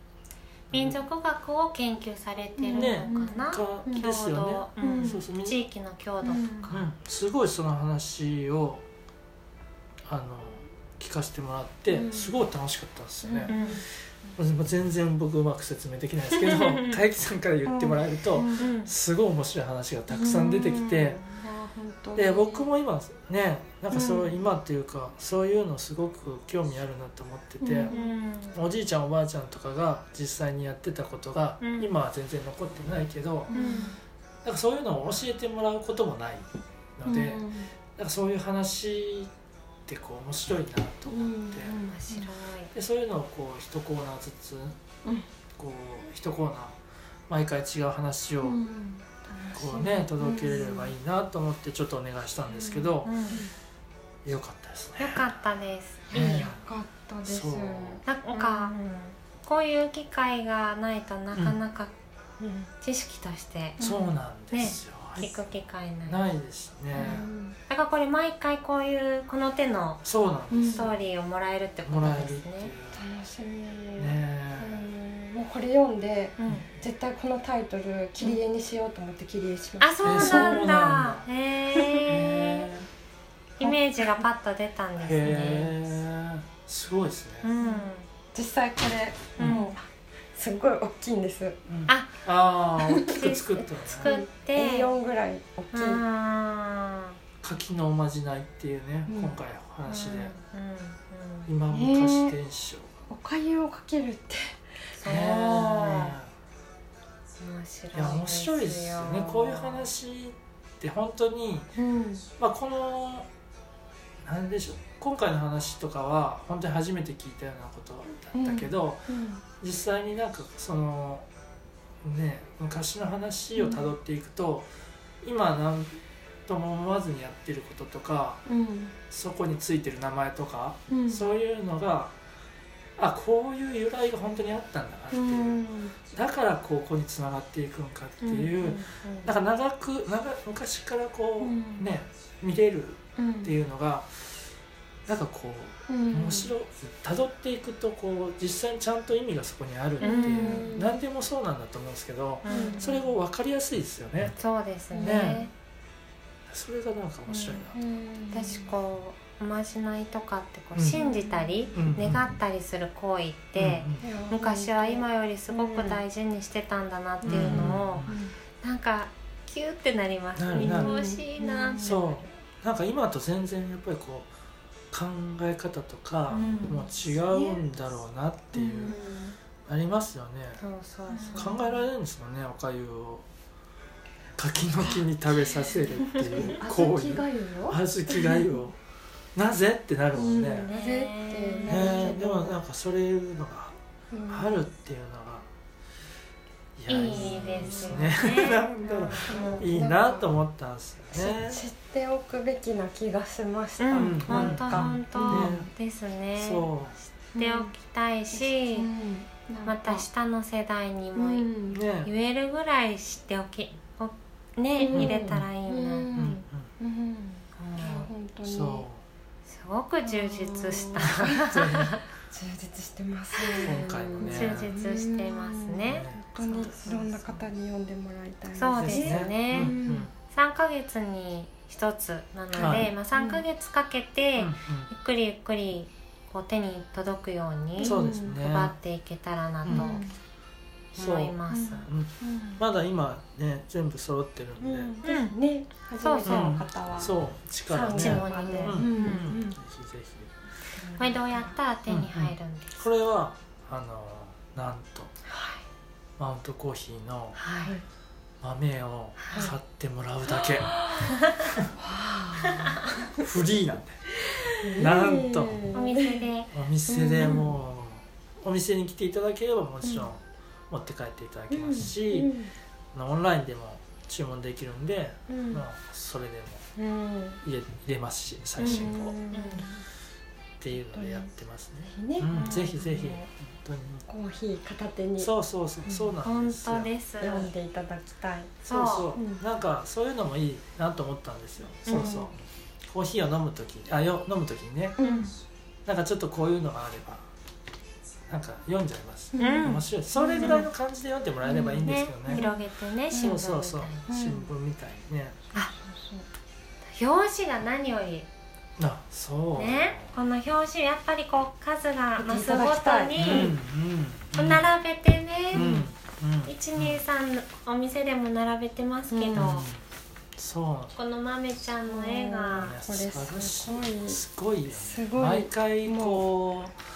民族学を研究されてるのかな、かうんですよね、郷土うんそうそうみん地域の郷土とか、うん、すごいその話をあの聞かせてもらって、うんすごい楽しかったんですよね、うんまあ全然僕うまく説明できないですけどかゆきさんから言ってもらえると、うんうんすごい面白い話がたくさん出てきて、あー本当で僕も今ねなんかそう、うん今っていうかそういうのすごく興味あるなと思ってて、うんおじいちゃんおばあちゃんとかが実際にやってたことが、うん今は全然残ってないけどうんなんかそういうのを教えてもらうこともないので、うんなんかそういう話ってこう面白いなと思って、うん面白い、でそういうのをこう一コーナーずつ、うんこう一コーナー毎回違う話を、うんこうね届ければいいなと思ってちょっとお願いしたんですけどう、ん、よ良かったですね。かったですいいよかったですそうなんか、こういう機会がないとなかなかうん知識としてそうなんですよ。聞く機会ない、だないですね。うんからこれ毎回こういうこの手のそうなんですスト。ーリーをもらえるってこもとらえるってでいすね、楽しうみねうんもうこれ読んでうん、絶対このタイトル切り絵にしようと思って切り絵しまあしそうなんえそうなだんへえ。えねイメージがパッと出たんですね。へえ。すごいですうね。ん。実際これうんもうすっごい大きいんですあああー大きく作った作のっね。て。 A4 ぐらい大うきいん。柿のおまじないっていうねうん今回お話でうん。うん。今昔伝承。おかゆをかけるってそう。ね面えいや白い。面白いですよね。こういう。話って本当に。うんまあ、このなんでしょう今回の話とかは本当に初めて聞いたようなことだったけど、実際になんかそのね昔の話をたどっていくと、今何とも思わずにやってることとかうんそこについてる名前とか、うんそういうのがあこういう由来が本当にあったんだなっていう、うんだからこうここに繋がっていくんかっていう、うん。なんか長く長昔からこう、うんね見れるうんっていうのがなんかこううん面白い辿っていくとこう実際にちゃんと意味がそこにあるっていううん何でもそうなんだと思うんですけどうんそれが。分かりやすいですよねそうですねね。それがなんか面白いなうん私こうおまじないとかってこううん信じたりうん願ったりする行為っうんて。いや昔は今よりすごく大事にしてたんだなっていうのをうんなんかキューってなりますな見るなる通しいいなってうんそうなんか今と全然やっぱりこう考え方とかうんもう違うんだろうなっていう、うんありますよね、そうそうそ考うえられるんですもんねおかゆを柿の木に食べさせるっていう行小為豆がゆよ小豆がゆをなぜってなるもんね、なぜってねなるえでもなんかそれいうのがうんあるっていうのがいやいいですよいいねですね なんだろううんいいなと思ったんですよね知っておくべきな気がしました、うんうん本当なん本か当ですねそ知っておきたいし、うんまた下の世代にうもんうね言えるぐらい知っておきおね、うん入れたらいいな、ううんうんんうんす本当にそごく充実したう本当に充実してます今ね回もね充実してますねね本当にいろんな方に読んでもらいたいそうですねうんうん3ヶ月に1つなので、はいまあ、3ヶ月かけて、うんゆっくりゆっくりこう手に届くよううにんそうですね配っていけたらなうんと思います、うんうんまだ今ね全部揃ってるんで、うんうんね初めての方はそう力三ね注人文までうんうんうんうんぜひぜひこれどうやったら手に入るんですこれはあのなんとはいマウントコーヒーのはい豆を買ってもらうだけ、フリーなんでなんとお店でお店でもう、お店に来ていただければもちろん持って帰っていただけますし、あのオンラインでも注文できるんで、うんまあ、それでもうん入れ入れますし最新号っうんていうのでやってますね、ねうん、ぜひぜひ本コーヒー片手当ににそうそうそうそうなん本ですよ当です読んでいただきたいそうそう、うんなんかそういうのもいいなと思ったんですよ、そうそううんコーヒーを飲む時あよ飲む時にねうんなんかちょっとこういうのがあればなんか読んじゃいます、ん面白いそれぐらいの感じで読んでもらえればいいんですねけどね,、広げてね新聞そみうたいそうそにう、うん新聞みたいにね表紙が何よりあそうねこの表紙やっぱりこう数が増すごといただきたうんいにうんうん並べてね、うんうん123お店でも並べてますけど、うんそうこの豆ちゃんの絵いがやこれすごいすごいよねすごい毎回こ